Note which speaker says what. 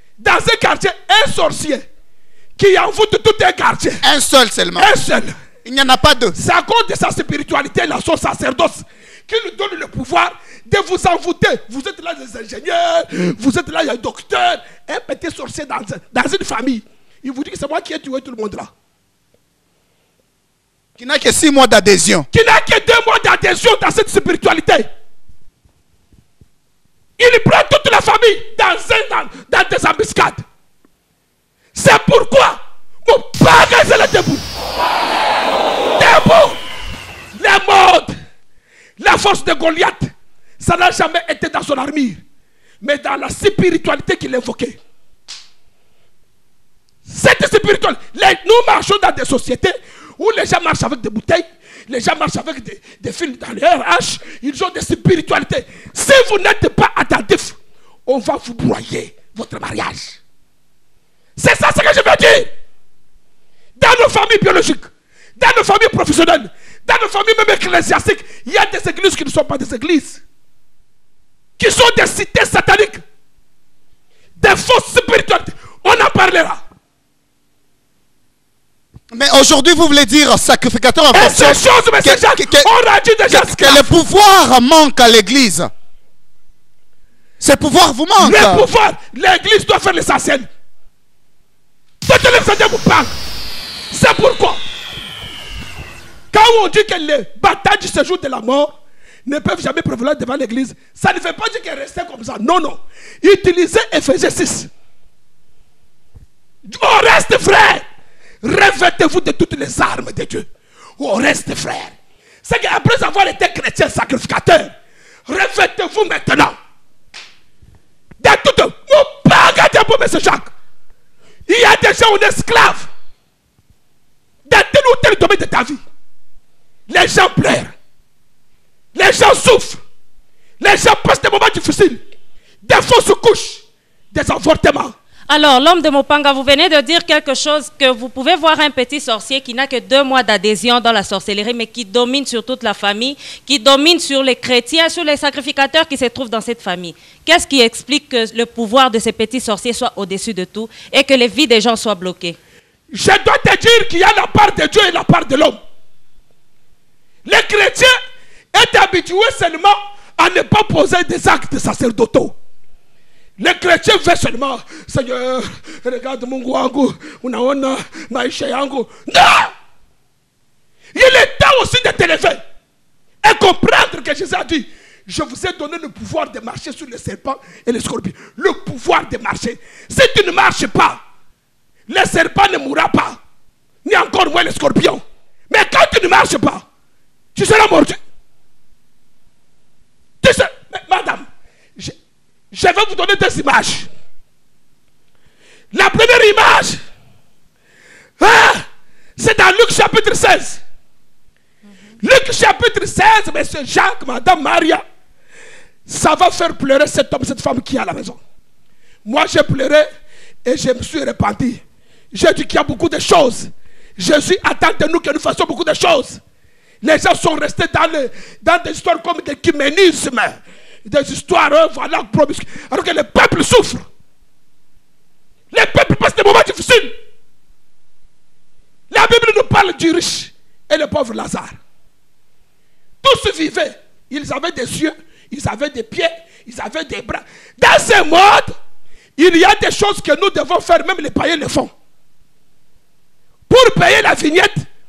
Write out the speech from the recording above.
Speaker 1: dans un quartier un sorcier qui envoûte tout un quartier.
Speaker 2: Un seul seulement.
Speaker 1: Un seul.
Speaker 2: Il n'y en a pas deux.
Speaker 1: C'est à cause de sa spiritualité, là, son sacerdoce, qui lui donne le pouvoir de vous envoûter. Vous êtes là des ingénieurs, vous êtes là un docteur, un petit sorcier dans, dans une famille. Il vous dit que c'est moi qui ai tué tout le monde là.
Speaker 2: Qui n'a que six mois d'adhésion.
Speaker 1: Qui n'a que deux mois d'adhésion dans cette spiritualité. Il prend toute la famille dans, un, dans, dans des embuscades. C'est pourquoi mon père est le debout. Debout. Les modes, la force de Goliath, ça n'a jamais été dans son armure, mais dans la spiritualité qu'il évoquait. Cette spiritualité, nous marchons dans des sociétés où les gens marchent avec des bouteilles, les gens marchent avec des, des fils dans les RH, ils ont des spiritualités. Si vous n'êtes pas attentif, on va vous broyer votre mariage. C'est ça ce que je veux dire. Dans nos familles biologiques, dans nos familles professionnelles, dans nos familles même ecclésiastiques, il y a des églises qui ne sont pas des églises, qui sont des cités sataniques, des fausses spiritualités. On en parlera.
Speaker 2: Mais aujourd'hui, vous voulez dire sacrificateur en fonction
Speaker 1: ces choses, mais
Speaker 2: que,
Speaker 1: Jacques,
Speaker 2: que- que-
Speaker 1: on a dit déjà
Speaker 2: que- que le pouvoir manque à l'église. Ce pouvoir vous manque.
Speaker 1: Le pouvoir, l'église doit faire l'essentiel. Toutes les Seigneur vous parle. C'est pourquoi, quand on dit que les batailles du séjour de la mort ne peuvent jamais prévaloir devant l'église, ça ne veut pas dire qu'elle restait comme ça. Non, non. Utilisez Ephésiens 6. On reste frère. Revêtez-vous de toutes les armes de Dieu. On reste frère. C'est qu'après avoir été chrétien sacrificateur, revêtez-vous maintenant de toutes. Mon père, regardez un peu, monsieur Jacques. Il y a on est esclaves. Dans tel ou tel domaine de ta vie. Les gens pleurent. Les gens souffrent. Les gens passent des moments difficiles. Des fausses couches. Des avortements.
Speaker 3: Alors, l'homme de Mopanga, vous venez de dire quelque chose que vous pouvez voir un petit sorcier qui n'a que deux mois d'adhésion dans la sorcellerie, mais qui domine sur toute la famille, qui domine sur les chrétiens, sur les sacrificateurs qui se trouvent dans cette famille. Qu'est-ce qui explique que le pouvoir de ces petits sorciers soit au-dessus de tout et que les vies des gens soient bloquées?
Speaker 1: Je dois te dire qu'il y a la part de Dieu et la part de l'homme. Les chrétiens étaient habitués seulement à ne pas poser des actes sacerdotaux. Les chrétiens veulent seulement, Seigneur, regarde Mungu wangu, unaona maisha yangu. Non! Il est temps aussi de t'élever et comprendre que Jésus a dit, je vous ai donné le pouvoir de marcher sur les serpents et les scorpions. Le pouvoir de marcher. Si tu ne marches pas, le serpent ne mourra pas, ni encore moins le scorpion. Mais quand tu ne marches pas, tu seras mordu. Tu mais madame, je, vais vous donner deux images. La première image, ah, c'est dans Luc chapitre 16. Luc chapitre 16, monsieur Jacques, madame Maria, ça va faire pleurer cet homme, cette femme qui est à la maison. Moi, j'ai pleuré et je me suis repenti. J'ai dit qu'il y a beaucoup de choses. Jésus attend de nous que nous fassions beaucoup de choses. Les gens sont restés dans, des histoires comme des écuménismes, des histoires, euh, voilà, promiscues. alors que le peuple souffre. Le peuple passe des moments difficiles. La Bible nous parle du riche et le pauvre Lazare. Tous vivaient. Ils avaient des yeux, ils avaient des pieds, ils avaient des bras. Dans ce monde, il y a des choses que nous devons faire, même les païens le font. Pour payer la vignette,